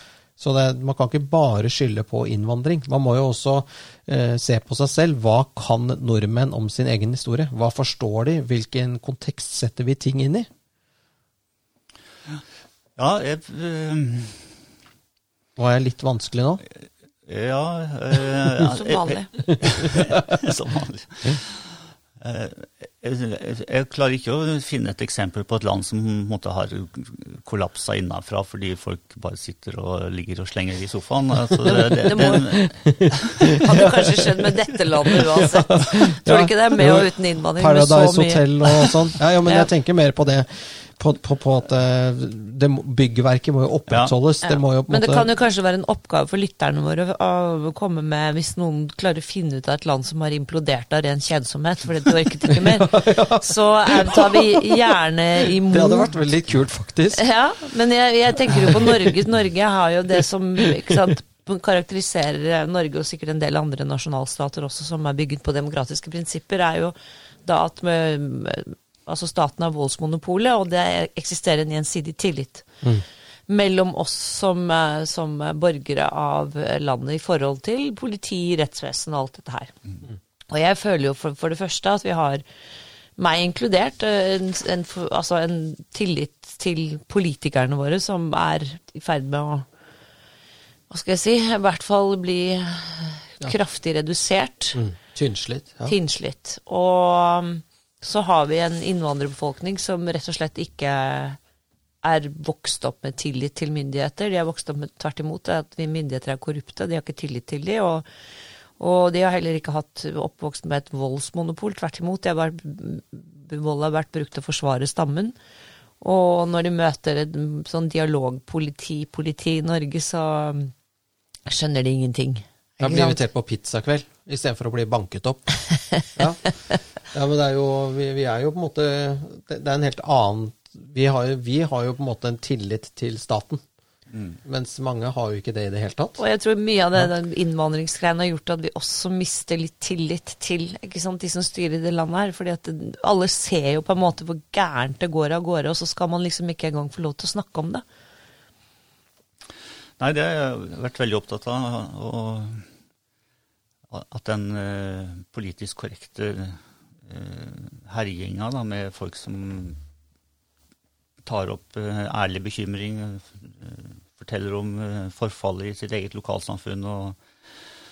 Så det, man kan ikke bare skylde på innvandring. Man må jo også eh, se på seg selv. Hva kan nordmenn om sin egen historie? Hva forstår de? Hvilken kontekst setter vi ting inn i? Ja, jeg, øh... Var jeg litt vanskelig nå? ja øh, Som vanlig. Som vanlig. Jeg, klarer ikke å finne et eksempel på et land som måte, har kollapsa innenfra fordi folk bare sitter og ligger og slenger i sofaen. Altså, det, det, Det må- den, Hadde kanskje skjedd med dette landet uansett. Tror du ikke det? Med og uten innvandring. Med så Paradise mye. Hotel og sånn. Ja, ja, men Ja. jeg tenker mer på det. På, på, på at eh, det, byggverket må jo opprettholdes. Ja. Det må jo Men det måte kan jo kanskje være en oppgave for lytterne våre å komme med hvis noen klarer å finne ut av et land som har implodert av ren kjedsomhet, for det orket ikke mer, så er, tar vi gjerne imot Det hadde vært veldig kult, faktisk. Ja, men jeg, jeg tenker jo på Norge. Norge har jo det som ikke sant, karakteriserer Norge og sikkert en del andre nasjonalstater også som er bygget på demokratiske prinsipper, er jo da at med, altså staten har voldsmonopolet, og det eksisterer en gjensidig tillit mellom oss som, eh, som borgere av landet i forhold til politi, rettsvesen og alt dette her. Og jeg føler jo for, for det første at vi har meg inkludert, eh, en, en, altså en tillit til politikerne våre som er i ferd med å Hva skal jeg si? I hvert fall bli kraftig redusert. Mm. Tynnslitt. Ja. Tynnslitt. Og så har vi en innvandrerbefolkning som rett og slett ikke er vokst opp med tillit til myndigheter. De er vokst opp med tvert imot at vi myndigheter er korrupte. De har ikke tillit til dem. Og, og de har heller ikke hatt oppvokst med et voldsmonopol. Tvert imot. De har vært, vold har vært brukt til å forsvare stammen. Og når de møter et sånn dialogpoliti politi i Norge, så skjønner de ingenting. Da blir vi invitert på pizzakveld istedenfor å bli banket opp. Ja, ja men det er jo vi, vi er jo på en måte Det, er en helt annen vi har, jo, vi har jo på en måte en tillit til staten. Mens mange har jo ikke det i det hele tatt. Og jeg tror mye av det den innvandringsgreiene har gjort at vi også mister litt tillit til ikke sant, de som styrer det landet her. fordi at det, alle ser jo på en måte hvor gærent det går av gårde, og så skal man liksom ikke engang få lov til å snakke om det. Nei, det har jeg vært veldig opptatt av. Og at den eh, politisk korrekte eh, herjinga med folk som tar opp eh, ærlig bekymring, eh, forteller om forfallet i sitt eget lokalsamfunn, og